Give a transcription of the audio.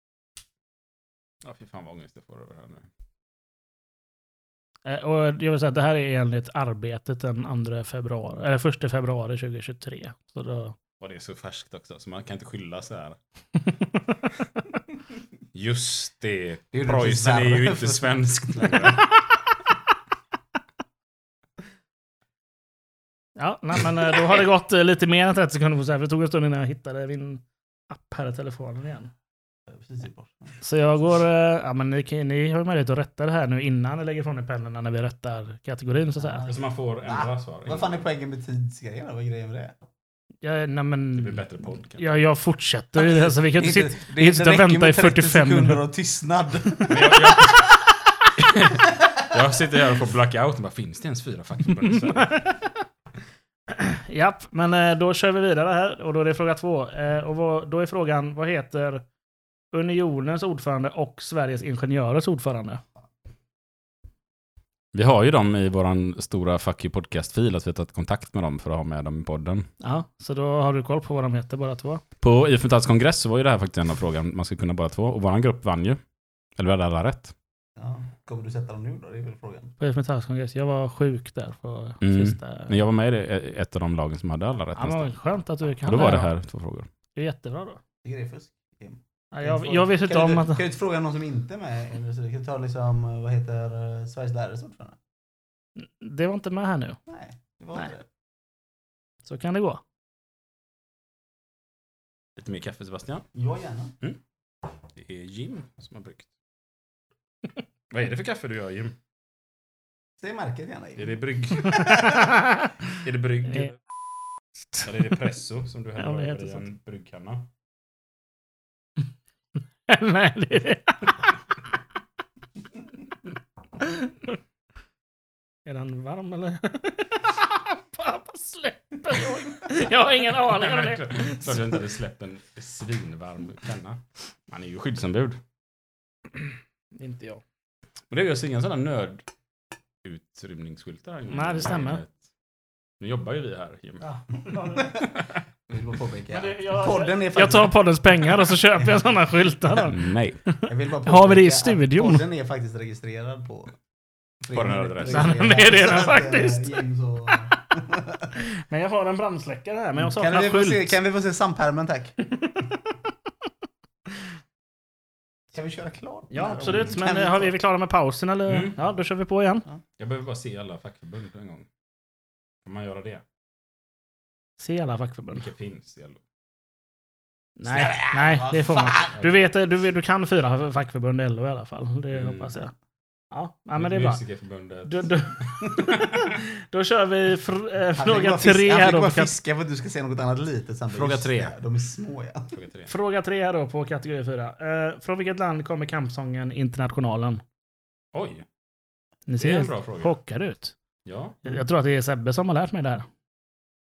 Ja, fy fan vad ångest jag får över det här nu. Eh, Och jag vill säga att det här är enligt arbetet den 2 februari, eller 1 februari 2023. Så då... Och det är så färskt också, så man kan inte skylla så här. Just det, Det är ju Preussen är ju värre. inte svenskt längre. Ja, nej, men eh, då har det gått eh, lite mer än 30 sekunder. får jag säga, för Det tog en stund innan jag hittade min app här i telefonen igen. Precis, typ bort. Så jag går... eh, Ja, men ni, kan- ni har ju möjlighet att rätta det här nu innan ni lägger ifrån er pennorna när vi rättar kategorin så att säga. alltså, Så Alltså, man får ändra svar. Vad fan är poängen med tidsgrejerna? Vad är grejen med det? Jag, nej, Det blir men, bättre podd. kanske. jag, jag fortsätter ju. Alltså, vi kan inte sitta... det, vi kan sitta och räcker vänta med i 30 45 sekunder minuter. av tystnad. Men Jag, jag, jag sitter här och får blackout och bara, finns det ens fyra fackförbund i Sverige? Japp, men eh, då kör vi vidare här och då är det fråga två. Eh, Och vad, då är frågan, vad heter Unionens ordförande och Sveriges Ingenjörers ordförande? Vi har ju dem i vår stora Fuck You Podcast-fil, att vi har tagit kontakt med dem för att ha med dem i podden. Ja, så då har du koll på vad de heter båda två. På IF Metalls kongress så var ju det här faktiskt en av frågan man skulle kunna bara två. Och vår grupp vann ju. Eller vi hade alla rätt. Ja, kommer du sätta dem nu då? Det är väl frågan. På IF Metalls kongress. Jag var sjuk där på Mm. sista... Men jag var med i det- ett av de lagen som hade alla rätt. Ja, men nästan. vad skönt att du kan Och då var det här. här två frågor. Det är jättebra då. Tycker det är fusk. Ja, Kan du jag, fråga- jag vet inte Mm. kan om du, Kan att... du inte fråga någon som inte är med? Eller så Du kan ta liksom, eh, vad heter eh, Sveriges lärares ordförande? Det var inte med här nu. Nej, det var Nej. inte det. Så kan det gå. Lite mer kaffe Sebastian. Jag gärna. Det är Jim som har bryggt. Vad är det för kaffe du gör Jim? Säg märket gärna. Är det brygg? är det brygg? Eh. Eller är det presso som du Ja, häller det över heter i sånt. en bryggkanna? Nej, det är det. Är den varm eller? Pappa släpper jag. Jag har ingen aning om det. Så att jag inte hade släppt en svinvarm kanna. Han är ju skyddsombud. Inte jag. Men det görs inga sådana nödutrymningsskyltar. här inne. Nej, det stämmer. Nu jobbar ju vi här, Jim. Jag vill bara påpeka. Men det- jag- podden är Jag faktiskt... tar poddens pengar och så köper jag sådana skyltar. då. Nej. jag vill bara Har vi det i påpeka att studion? Podden är faktiskt registrerad på... På den här adressen. Den är det Så att, eh, faktiskt. gäng Så... Men jag har en brandsläckare här, men jag Mm. Kan saknar vi, få se, skylt. kan vi få se sampärmen tack? Kan vi köra klart? den Ja, här absolut. omgången? Men Kan eh, har vi, är vi klara med pausen eller? Mm. Ja, då kör vi på igen. Jag behöver bara se alla fackförbund på en gång. Kan man göra det? Se alla fackförbund. Vilka finns i LO? Nej, nej det får man du vet, eh, du, vet- du kan fyra fackförbund i LO i alla fall. Det Mm. hoppas jag. Ja, ja, men det är bra. Musikerförbundet. Då, då, då kör vi fr, eh, Han fick fråga bara fiska- tre Han här fick då. bara På kat- fiska för att du ska säga något annat litet samtidigt. Fråga Just tre. det, De är små ja. Fråga tre. fråga tre här då på kategori fyra. Eh, från vilket land kommer kampsången Internationalen? Oj, Ni det är ser en bra fråga. chockade ut. Ja. Jag tror att det är Sebbe som har lärt mig det här.